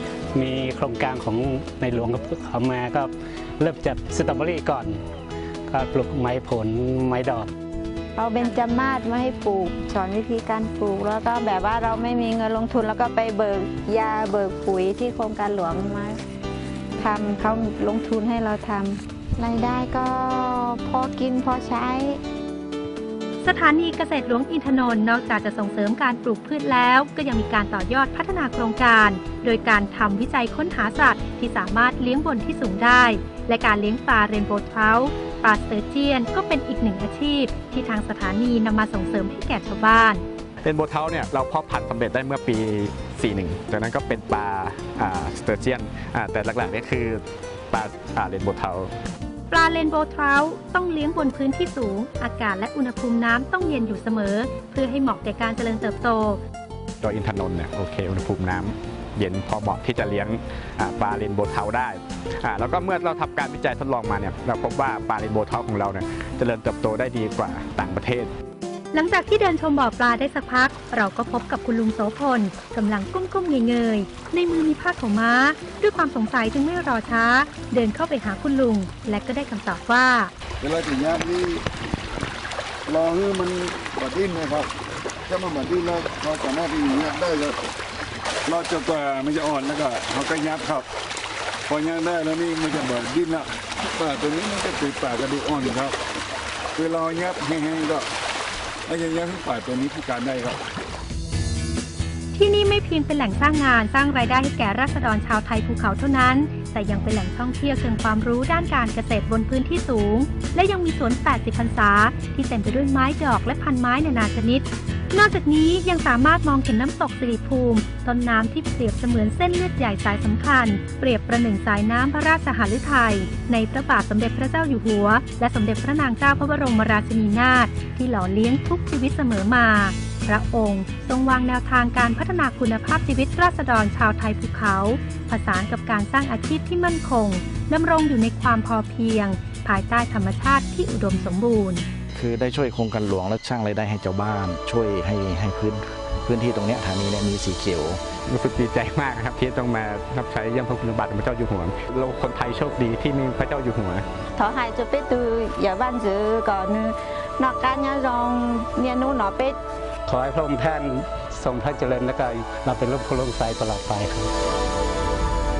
มีโครงการของในหลวงเขามาก็เริ่มจากสตรอเบอรี่ก่อน ก็ปลูกไม้ผลไม้ดอก เอาเบญจมาศมาให้ปลูก สอนวิธีการปลูก แล้วก็แบบว่าเราไม่มีเงินลงทุนแล้วก็ไปเบิกยาเบิกปุ๋ยที่โครงการหลวงมาทำเขาลงทุนให้เราทำรายได้ก็พอกินพอใช้ สถานีเกษตรหลวงอินทนนท์นอกจากจะส่งเสริมการปลูกพืชแล้ว ก็ยังมีการต่อยอดพัฒนาโครงการ โดยการทำวิจัยค้นหาสัตว์ ที่สามารถเลี้ยงบนที่สูงได้ และการเลี้ยงปลาเรนโบว์เทรา ปลาสเตอร์เจียนก็เป็นอีกหนึ่งอาชีพ ที่ทางสถานีนำมาส่งเสริมให้แก่ชาวบ้าน เป็นโบเทาเนี่ยเราเพาะพันธุ์สำเร็จได้เมื่อปี 41 จากนั้นก็เป็นปลาสเตอร์เจียนแต่หลักๆเนี่ยคือปลาเรนโบเทาปลาเรนโบว์เทราต้องเลี้ยงบนพื้นที่สูง อากาศและอุณหภูมิน้ำต้องเย็นอยู่เสมอ เพื่อให้เหมาะแก่การเจริญเติบโตโดยอินทนนท์เนี่ยโอเค อุณหภูมิน้ำ เย็นพอเหมาะที่จะเลี้ยงอ่าปลาเรนโบว์เทาได้อ่าแล้วก็เมื่อเราทำการวิจัยทดลองมาเนี่ยเราพบว่าปลาเรนโบว์เทาของเราเนี่ยเจริญเติบโตได้ดีกว่าต่างประเทศ หลังจากที่เดินชมบ่อปลาได้สักพัก เราก็พบกับคุณลุงโสพลกำลังก้มๆเงยๆในมือมีผ้าขาวม้า ด้วยความสงสัยจึงไม่รอช้า เดินเข้าไปหาคุณลุง และก็ได้คำตอบว่า เวลาถึงยามนี้รอให้มันบดดิ้นนะครับถ้ามันบดดิ้นแล้วเราสามารถที่จะยับได้แล้ว รอจนกว่ามันจะอ่อนแล้วก็เราก็ยับครับ พอยับได้แล้วนี่มันจะบดดิ้นล้วปลาตัวนี้มันจะติดปากระดูกอ่อนครับ คือเรายับแห้งๆก็ไม่ใช่ยับให้ปลาตัวนี้พิการได้ครับที่นี่ไม่เพียงเป็นแหล่งสร้างงานสร้างรายได้ให้แก่ราษฎรชาวไทยภูเขาเท่านั้น แต่ยังเป็นแหล่งท่องเที่ยวเชิงความรู้ด้านการเกษตรบนพื้นที่สูง และยังมีสวน 80 พรรษา ที่เต็มไปด้วยไม้ดอกและพันไม้นานาชนิด นอกจากนี้ยังสามารถมองเห็นน้ำตกสิริภูมิ ต้นน้ำที่เปรียบเสมือนเส้นเลือดใหญ่สายสำคัญ เปรียบประหนึ่งสายน้ำพระราชหฤทัยในพระบาทสมเด็จพระเจ้าอยู่หัว และสมเด็จพระนางเจ้าพระบรมราชินีนาถที่หล่อเลี้ยงทุกชีวิตเสมอมา พระองค์ทรงวางแนวทางการพัฒนาคุณภาพชีวิตราษฎรชาวไทยภูเขา ผสานกับการสร้างอาชีพที่มั่นคงดำรงอยู่ในความพอเพียง ภายใต้ธรรมชาติที่อุดมสมบูรณ์ คือได้ช่วยโครงการหลวงและสร้างรายได้ให้เจ้าบ้าน ช่วยให้ให้พื้นพื้พื้นที่ตรงเนี้ยฐานีเนี่ยมีสีเขียวรู้สึกดีใจมากนะครับที่ต้องมารับใช้เยี่ยมพระคุณบาทของพระเจ้าอยู่หัวเราคนไทยโชคดีที่มีพระเจ้าอยู่หัว thọ hai cho biết từ giờ ban giờ còn nó cá nhá rong nhà nu nó biết ขอให้พระองค์ท่านทรงพระเจริญและก็เราเป็นลูกพระลงสายตลอดไปครับ